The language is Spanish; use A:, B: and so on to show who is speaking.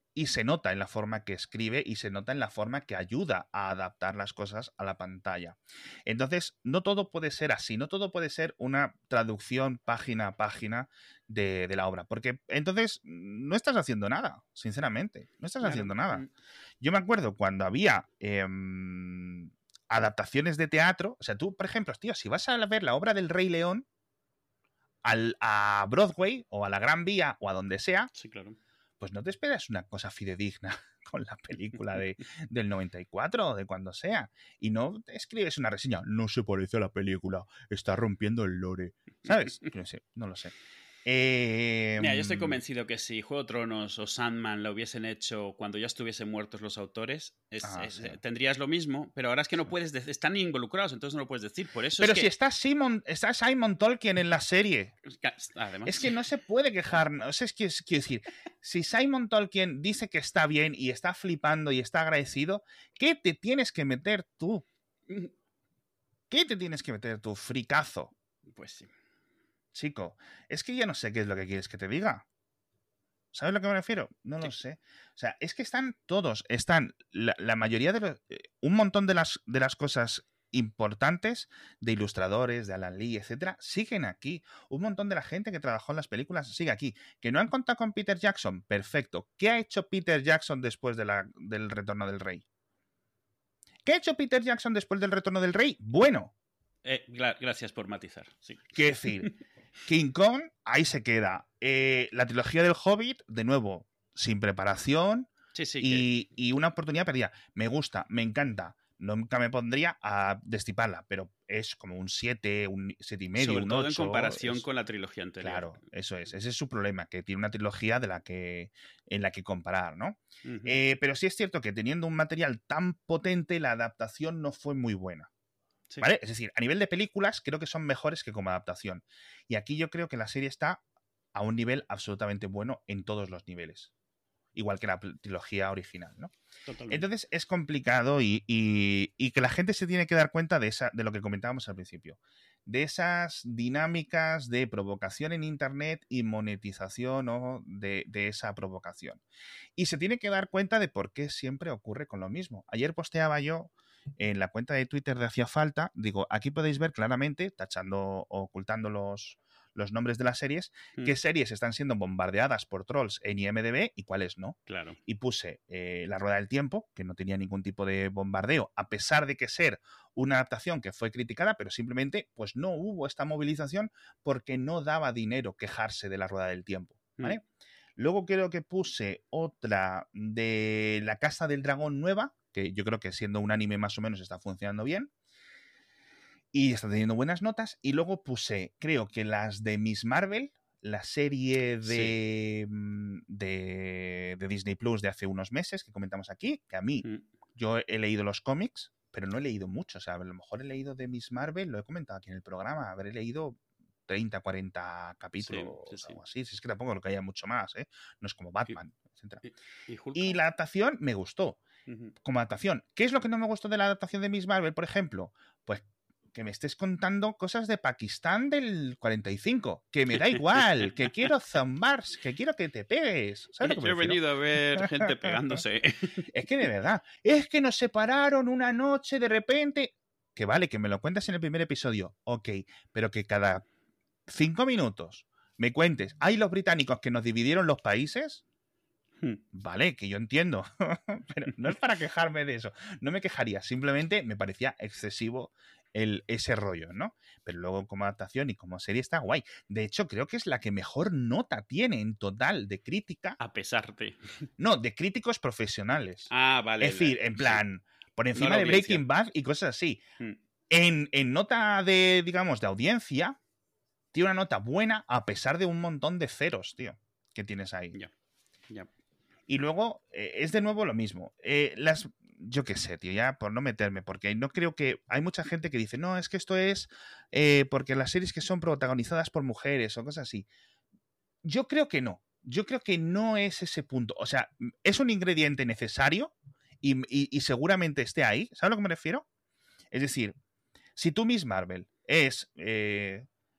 A: Y se nota en la forma que escribe y se nota en la forma que ayuda a adaptar las cosas a la pantalla. Entonces, no todo puede ser así, no todo puede ser una traducción página a página de, la obra, porque entonces no estás haciendo nada, sinceramente, no estás haciendo nada.
B: Mm.
A: Yo me acuerdo cuando había em, adaptaciones de teatro, o sea, tú, por ejemplo, tío, si vas a ver la obra del Rey León, al, a Broadway o a la Gran Vía o a donde sea,
B: Sí, claro.
A: Pues no te esperas una cosa fidedigna con la película de, del 94 o de cuando sea. Y no te escribes una reseña, no se parece a la película, está rompiendo el lore. ¿Sabes? No sé, no lo sé. Eh,
B: Mira, yo estoy convencido que si Juego de Tronos o Sandman lo hubiesen hecho cuando ya estuviesen muertos los autores, es-
A: Ah,
B: es-
A: sí.
B: eh, tendrías lo mismo, pero ahora es que no puedes decir, están involucrados, entonces no lo puedes decir. Por eso
A: Pero
B: es
A: si
B: que,
A: está Simon, está Simon Tolkien en la serie.
B: es que- además,
A: Es que no se puede quejar. O sea, es que es- quiero decir, si Simon Tolkien dice que está bien y está flipando y está agradecido, ¿qué te tienes que meter tú? ¿Qué te tienes que meter tú, fricazo?
B: Pues sí.
A: Chico, es que yo no sé qué es lo que quieres que te diga. ¿Sabes a lo que me refiero? No lo sé. O sea, es que están todos, están la, la mayoría de los, eh, un montón de las, de las cosas importantes de ilustradores, de Alan Lee, etcétera, siguen aquí. Un montón de la gente que trabajó en las películas sigue aquí. Que no han contado con Peter Jackson, perfecto. ¿Qué ha hecho Peter Jackson después de la- del retorno del rey? ¿Qué ha hecho Peter Jackson después del retorno del rey? Bueno,
B: Eh, gra- gracias por matizar. Sí.
A: Quiero decir, King Kong, ahí se queda. Eh, la trilogía del Hobbit, de nuevo, sin preparación
B: Sí, sí. que-
A: y, y una oportunidad perdida. Me gusta, me encanta. Nunca me pondría a destiparla, pero es como un 7, un 7 y medio,
B: sobre
A: un
B: todo en
A: 8.
B: comparación
A: es-
B: con la trilogía anterior.
A: Claro, eso es. Ese es su problema, que tiene una trilogía de la que, en la que comparar, ¿no? Eh, pero sí es cierto que teniendo un material tan potente, la adaptación no fue muy buena.
B: Sí.
A: ¿Vale? Es decir, a nivel de películas, creo que son mejores que como adaptación. Y aquí yo creo que la serie está a un nivel absolutamente bueno en todos los niveles. Igual que la trilogía original, ¿no?
B: Totalmente.
A: Entonces es complicado y, y- y que la gente se tiene que dar cuenta de, esa, de lo que comentábamos al principio. De esas dinámicas de provocación en Internet y monetización ¿no? de, de esa provocación. Y se tiene que dar cuenta de por qué siempre ocurre con lo mismo. Ayer posteaba yo en la cuenta de Twitter de Hacía Falta, digo, aquí podéis ver claramente, tachando o ocultando los, los nombres de las series,
B: Mm.
A: qué series están siendo bombardeadas por trolls en IMDB y cuáles no
B: Claro.
A: y puse eh, La Rueda del Tiempo, que no tenía ningún tipo de bombardeo, a pesar de que ser una adaptación que fue criticada, pero simplemente pues no hubo esta movilización porque no daba dinero quejarse de La Rueda del Tiempo, ¿vale?
B: Mm.
A: Luego creo que puse otra de La Casa del Dragón nueva, que yo creo que siendo un anime más o menos está funcionando bien. Y está teniendo buenas notas. Y luego puse, creo que las de Miss Marvel, la serie de, mm, de, de Disney Plus de hace unos meses que comentamos aquí, que a mí,
B: Mm.
A: yo he leído los cómics, pero no he leído mucho. O sea, a lo mejor he leído de Miss Marvel, lo he comentado aquí en el programa, habré leído 30, 40 capítulos
B: sí, sí.
A: algo así. Si es que tampoco lo que haya mucho más, ¿eh? No es como Batman, etcétera.
B: ¿Y Hulk?
A: Y la adaptación me gustó Como adaptación. ¿Qué es lo que no me gustó de la adaptación de Miss Marvel, por ejemplo? Pues que me estés contando cosas de Pakistán del 45, que me da igual, que quiero zombar, que quiero que te pegues. ¿Sabes lo que me
B: Yo he venido a ver gente pegándose.
A: Es que de verdad, es que nos separaron una noche de repente. Que vale, que me lo cuentas en el primer episodio, ok, pero que cada cinco minutos me cuentes, ¿hay los británicos que nos dividieron los países? Vale, que yo entiendo, pero no es para quejarme de eso. No me quejaría, simplemente me parecía excesivo el, ese rollo, ¿no? Pero luego como adaptación y como serie está guay. De hecho, creo que es la que mejor nota tiene en total de crítica.
B: A pesar de.
A: No, de críticos profesionales.
B: Ah, vale.
A: es decir, en plan, por encima de. Breaking Bad y cosas así.
B: Hmm.
A: En, en nota de, digamos, de audiencia, tiene una nota buena a pesar de un montón de ceros, tío, que tienes ahí.
B: Ya. Ya.
A: Y luego eh, es de nuevo lo mismo. Eh, las, yo qué sé, tío, ya por no meterme, porque no creo que. Hay mucha gente que dice, no, es que esto es eh, porque las series que son protagonizadas por mujeres o cosas así. Yo creo que no. Yo creo que no es ese punto. O sea, es un ingrediente necesario y, y- seguramente esté ahí. ¿Sabes a lo que me refiero? Es decir, si tú Miss Marvel es